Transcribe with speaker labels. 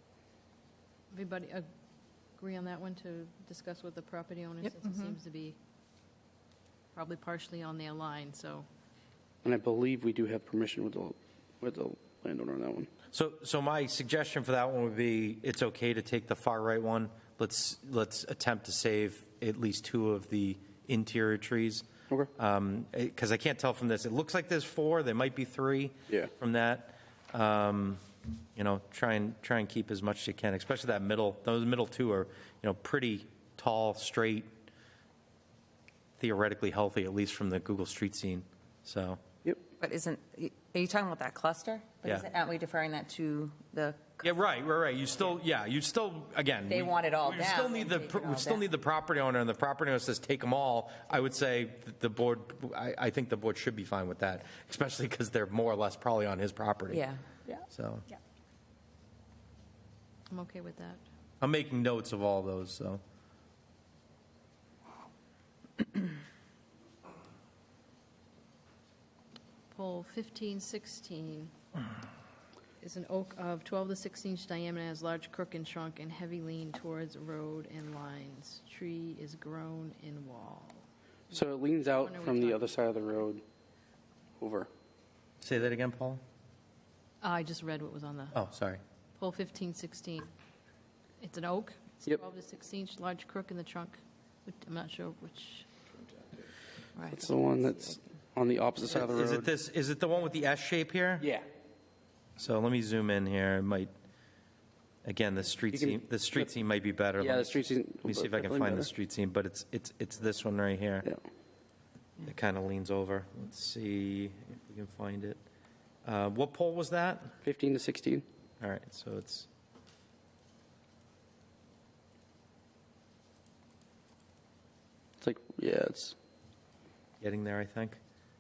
Speaker 1: Everybody ag- agree on that one to discuss with the property owner, since it seems to be probably partially on their line, so.
Speaker 2: And I believe we do have permission with the, with the landowner on that one.
Speaker 3: So, so my suggestion for that one would be, it's okay to take the far right one. Let's, let's attempt to save at least two of the interior trees.
Speaker 2: Okay.
Speaker 3: Because I can't tell from this, it looks like there's four, there might be three.
Speaker 2: Yeah.
Speaker 3: From that, um, you know, try and, try and keep as much as you can, especially that middle, those middle two are, you know, pretty tall, straight, theoretically healthy, at least from the Google Street scene, so.
Speaker 2: Yep.
Speaker 4: But isn't, are you talking about that cluster? But
Speaker 3: Yeah.
Speaker 4: isn't- Aren't we deferring that to the,
Speaker 3: Yeah, right, right, right. You still, yeah, you still, again.
Speaker 4: They
Speaker 3: we-
Speaker 4: want it all
Speaker 3: We still
Speaker 4: down,
Speaker 3: need the,
Speaker 4: then take it
Speaker 3: we
Speaker 4: all
Speaker 3: still
Speaker 4: down.
Speaker 3: need the property owner, and the property owner says, take them all. I would say th- the board, I, I think the board should be fine with that, especially because they're more or less probably on his property.
Speaker 4: yeah?
Speaker 3: So,
Speaker 1: I'm okay with that.
Speaker 3: I'm making notes of all those, so.
Speaker 1: Pole 1516 is an oak of 12 to 16 inch diameter, has large crook and trunk, and heavy lean towards road and lines. Tree is grown in wall.
Speaker 2: So it leans out
Speaker 1: When are we
Speaker 2: from the
Speaker 1: talking?
Speaker 2: other side of the road over.
Speaker 3: Say that again, Paul?
Speaker 1: Ah, I just read what was on the
Speaker 3: Oh, sorry.
Speaker 1: pole 1516. It's an oak. It's
Speaker 2: Yep.
Speaker 1: 12 to 16 inch, large crook in the trunk, which I'm not sure which. Right.
Speaker 2: It's the one that's on the opposite side of the
Speaker 3: Is it
Speaker 2: road.
Speaker 3: this, is it the one with the S shape here?
Speaker 2: Yeah.
Speaker 3: So let me zoom in here. It might, again, the street
Speaker 2: You can-
Speaker 3: scene, the street scene might be better.
Speaker 2: Yeah,
Speaker 3: Let me-
Speaker 2: the street scene
Speaker 3: Let me see if I can
Speaker 2: definitely
Speaker 3: find the
Speaker 2: better.
Speaker 3: street scene, but it's, it's, it's this one right here.
Speaker 2: Yeah.
Speaker 3: It kind of leans over. Let's see if we can find it. Uh, What pole was that?
Speaker 2: 15 to 16.
Speaker 3: All right, so it's.
Speaker 2: It's like, yeah, it's
Speaker 3: getting there, I think.